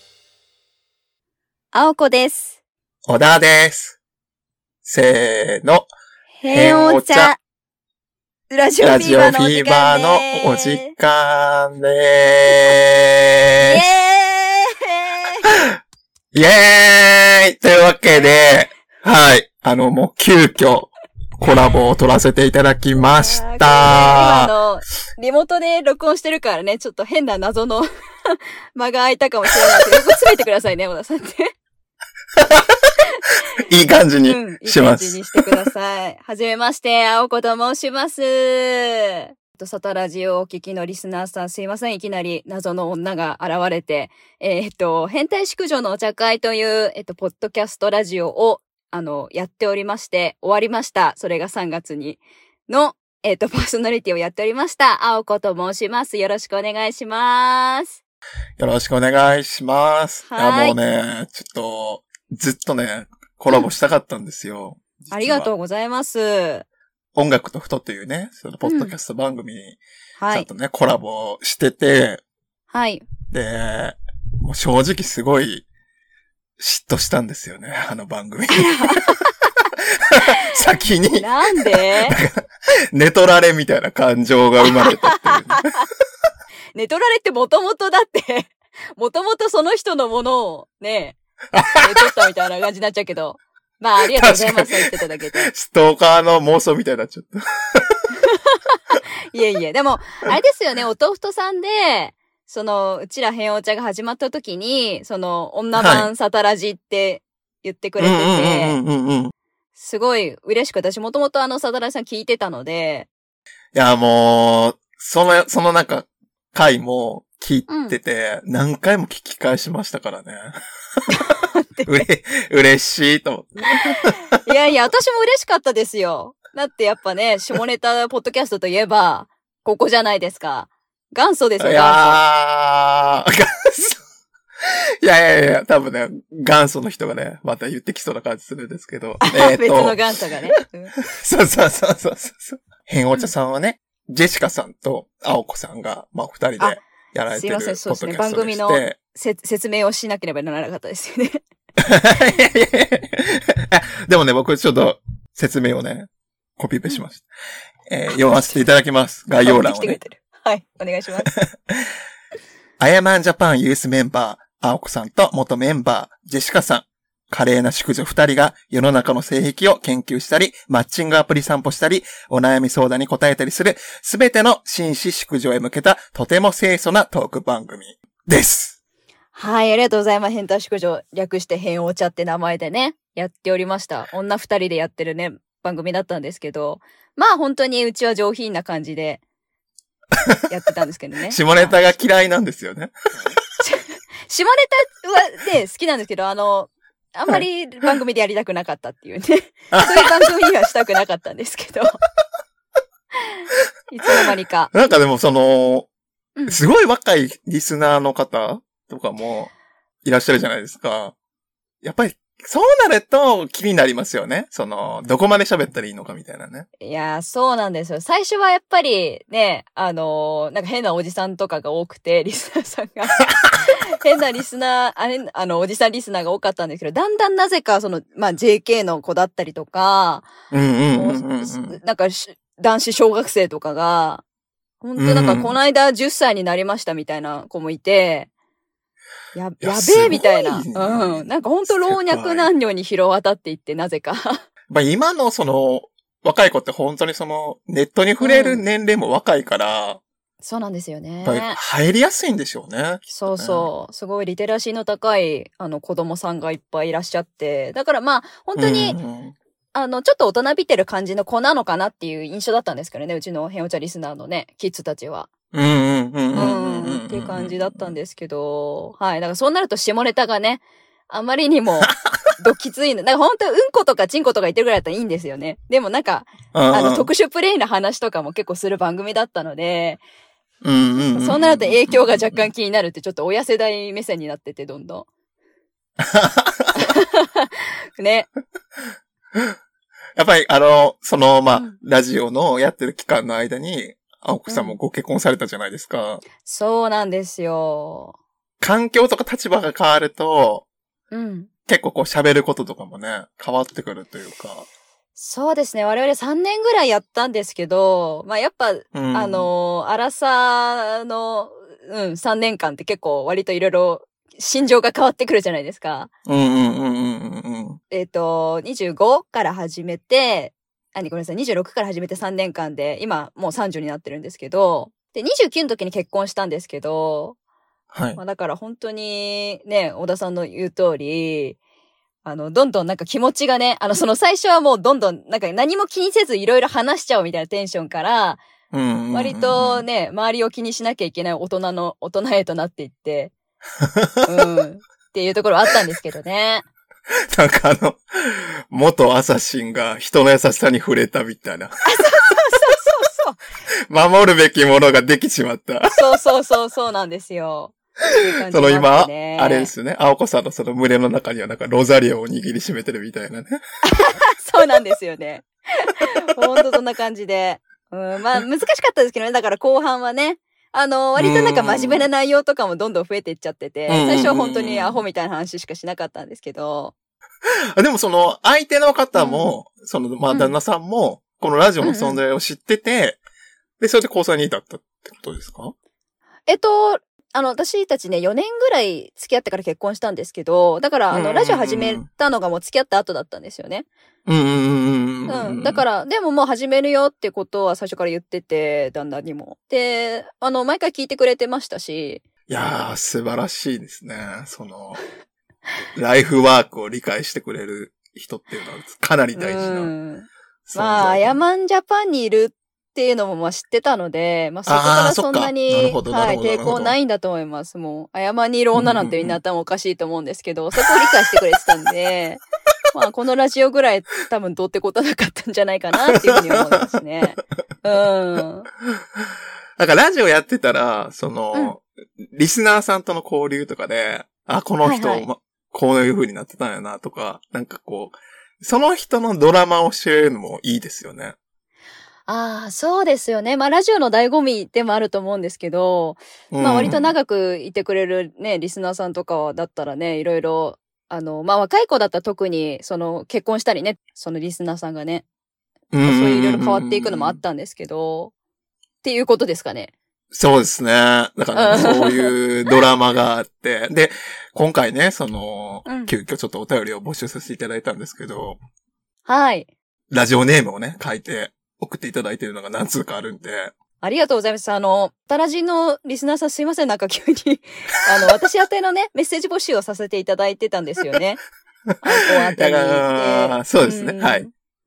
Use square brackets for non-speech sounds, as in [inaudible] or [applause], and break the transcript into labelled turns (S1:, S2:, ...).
S1: 青子です。
S2: 小田です。せーの。
S1: 変お茶。ラジオフィ
S2: ラジオフ
S1: ーバーのお時
S2: ィーバ
S1: 間
S2: ーのお
S1: です。
S2: 時間
S1: イ
S2: で
S1: エ
S2: ーす。イエーイ [laughs] というわけで、はい。あの、もう急遽、コラボを取らせていただきまし
S1: ーイ今
S2: た。
S1: あの、リモートで録音してるからね、ちょっと変な謎の [laughs] 間が空いたかもしれないけど、詰めてくださいね、小田さんって。[laughs]
S2: いい感じに
S1: うん、いい
S2: します。
S1: 感じにしてください。はじめまして、青子と申します。えっとサタラジオをお聞きのリスナーさんすいません。いきなり謎の女が現れて、えっと、変態淑女のお茶会という、えっと、ポッドキャストラジオを、あの、やっておりまして、終わりました。それが3月に、の、えっと、パーソナリティをやっておりました。青子と申します。よろしくお願いします。
S2: よろしくお願いします。
S1: はい
S2: もうね、ちょっと、ずっとね、コラボしたかったんですよ。
S1: ありがと
S2: う。
S1: うございます。
S2: 音楽とふとというね、そのポッドキャスト番組に、
S1: はい
S2: ちゃんと。ね、コラボしてて、
S1: はい。
S2: で、もう正直すごい嫉妬したんですよね、あの番組。[laughs] 先に
S1: なんで？[laughs]
S2: 寝取られみたいな感情が生まれたっていうね、[laughs]
S1: 寝取られってもともとだって、もともとその人のものをね、寝取ったみたいな感じになっちゃうけど。まあ、ありがとうございます。言っていただけて。
S2: ストーカーの妄想みたいになっちゃった。
S1: いえいえ。でも、あれですよね、お豆腐とさんで、その、うちら変お茶が始まった時に、その、女版サタラジって言ってくれてて、
S2: うんうんうんうんうん。い
S1: すごい嬉しく、私もともとあのサタラジさん聞いてたので、
S2: や、もう、その、そのなんか、回も聞いてて、何回も聞き返しましたからね。うれ、嬉しいと思って。
S1: いやいや、私も嬉しかったですよ。だってやっぱね、下ネタポッドキャストといえば、ここじゃないですか。元祖ですよ、
S2: い
S1: 元
S2: やー、元祖。[laughs] いやいやいや、多分ね、元祖の人がね、また言ってきそうな感じするんですけど。[laughs]
S1: 祖。
S2: えっ
S1: 別の
S2: と、
S1: 元祖がね。うん [laughs]
S2: そうそうそうそうそう。変お茶さんはね、ジェシカさんと青子さんが、まあ二人でやられてるポッドキャストでして。
S1: すいませんそうですね番組のせ説明をしなければならなかったですよね。
S2: いやいやいやでもね、僕ちょっと説明をね、コピペしました。えー読ませていただきます。概要欄をね
S1: 来てくれ。てる。はい、お願いします。
S2: アヤマンジャパンユースメンバー、青子さんと元メンバー、ジェシカさん。華麗な淑女二人が世の中の性癖を研究したり、マッチングアプリ散歩したり、お悩み相談に答えたりする、すべての紳士淑女へ向けた、とても清楚なトーク番組です。
S1: はい、ありがとうございます。変態淑女、略して変お茶って名前でね、やっておりました。女二人でやってるね、番組だったんですけど、まあ本当にうちは上品な感じで、やってたんですけどね。
S2: 下ネタが嫌いなんですよね。
S1: 下ネタはね、好きなんですけど、あの、あんまり番組でやりたくなかったっていうね。そういう番組にはしたくなかったんですけど。[laughs] いつの間にか。
S2: なんかでもその
S1: う、ん
S2: すごい若いリスナーの方とかもいらっしゃるじゃないですか。やっぱり、そうなると気になりますよね。その、どこまで喋ったらいいのかみたいなね。
S1: いやー、そうなんですよ。最初はやっぱりね、あのーなんか変なおじさんとかが多くて、リスナーさんが。[laughs] 変なリスナー、あれ、あの、おじさんリスナーが多かったんですけど、だんだんなぜか、その、まあ、JK の子だったりとか、
S2: うんうんうん
S1: もう
S2: うんうん。
S1: なんかし、男子小学生とかが、本当なんか
S2: うん
S1: この間10歳になりましたみたいな子もいて、や、
S2: いや
S1: やべえみたいな。
S2: いね
S1: うん。なんか本当老若男女に広渡っていって、なぜか。
S2: まあ今のその、若い子って本当にその、ネットに触れる年齢も若いから、
S1: そうなんですよね
S2: やっ。ぱり入りやすいんでしょうね。
S1: そうそう。すごいリテラシーの高い、あの、子供さんがいっぱいいらっしゃって。だからまあ、本当に、
S2: うんうん
S1: あの、ちょっと大人びてる感じの子なのかなっていう印象だったんですけどね。うちのヘオチャリスナーのね、キッズたちは。
S2: うんうんうん
S1: う
S2: うんう
S1: っていう感じだったんですけど、はい。だからそうなると下ネタがね、あまりにも、[laughs] どきついの。なんか本当うんことかちんことか言ってるぐらいだったらいいんですよね。でもなんか、
S2: うん
S1: あの、特殊プレイの話とかも結構する番組だったので、
S2: うんうんうんうん
S1: そうなると影響が若干気になるってちょっと親世代目線になってて、どんどん。[laughs] ね。
S2: やっぱり、あの、その、まあ、
S1: うん
S2: ラジオのやってる期間の間に、青子さんもご結婚されたじゃないですか。
S1: そうなんですよ。
S2: 環境とか立場が変わると、
S1: うん。
S2: 結構こう喋ることとかもね、変わってくるというか。
S1: そうですね。我々3年ぐらいやったんですけど、まあやっぱ、
S2: うん、
S1: あ、の、荒さの、うん、3年間って結構割といろいろ心情が変わってくるじゃないですか。
S2: うんうんうんうんうん
S1: えっ、と、25から始めて、あ、ごめんなさい、26から始めて3年間で、今もう30になってるんですけど、で、29の時に結婚したんですけど、
S2: はい。
S1: ま。あだから本当にね、小田さんの言う通り、あの、どんどんなんか気持ちがね、あの、その最初はもうどんどんなんか何も気にせずいろいろ話しちゃおうみたいなテンションから、割と、ね、周りを気にしなきゃいけない大人の、大人へとなっていって、[laughs] うん、っていうところあったんですけどね。[laughs]
S2: なんかあの、元アサシンが人の優しさに触れたみたいな。
S1: そうそう
S2: 守るべきものができちまった。
S1: そう。そうそうそうそうなんですよ。
S2: その今、
S1: てね
S2: あれで。すね。青子さんのその胸の中にはなんかロザリオを握りしめてるみたいなね。[laughs]
S1: そうなんですよね。ほんとそんな感じで。うん、まあ難しかったですけどね。だから後半はね。あの、割となんか真面目な内容とかもどんどん増えていっちゃってて、
S2: うん。
S1: 最初は本当にアホみたいな話しかしなかったんですけど、
S2: あでもその相手の方も、その、まあ
S1: うん。
S2: 旦那さんも、このラジオの存在を知ってて、で、それで交際に至ったってことですか？
S1: えっと、あの、私たちね、4年ぐらい付き合ってから結婚したんですけど、だから、あの、ラジオ始めたのがもう付き合った後だったんですよね。
S2: うんうん。
S1: だから、でももう始めるよってことは最初から言ってて、旦那にも。で、あの、毎回聞いてくれてましたし、
S2: いやー、素晴らしいですね。その、ライフワークを理解してくれる人っていうのはかなり大事な
S1: まあ、ア
S2: 在。
S1: ヤマンジャパンにいるっていうのもまあ知ってたので、まあそこから
S2: そ
S1: んなに、はい、抵抗ないんだと思います。もう、アヤマンにいる女なんてみんな頭おかしいと思うんですけど、そこを理解してくれてたんで、[laughs] まあこのラジオぐらい多分どうってことなかったんじゃないかなっていうふうに思いますね。うん。
S2: なんかラジオやってたら、その、リスナーさんとの交流とかで、あ、この人、
S1: はいはい
S2: まこういう風になってたんやなとか、なんかこう、その人のドラマを知れるのもいいですよね。
S1: ああ、そうですよね。まあラジオの醍醐味でもあると思うんですけど、まあ割と長くいてくれるね、リスナーさんとかだったらね、いろいろ、あの、まあ若い子だったら特に、その結婚したりね、そのリスナーさんがね、
S2: そう
S1: そういういろいろ変わっていくのもあったんですけど、っていうことですかね。
S2: そうですね。だから、
S1: うん
S2: そういうドラマがあって。で、今回ね、その、
S1: うん
S2: 急遽ちょっとお便りを募集させていただいたんですけど、
S1: はい。
S2: ラジオネームをね、書いて送っていただいているのが何通かあるんで、
S1: ありがとうございます。あの、タラジのリスナーさんすいません、なんか急に、[laughs] あの、私宛てのね、メッセージ募集をさせていただいてたんですよね。[laughs] あこう宛てに
S2: だから
S1: で
S2: そうですね
S1: ん
S2: はい。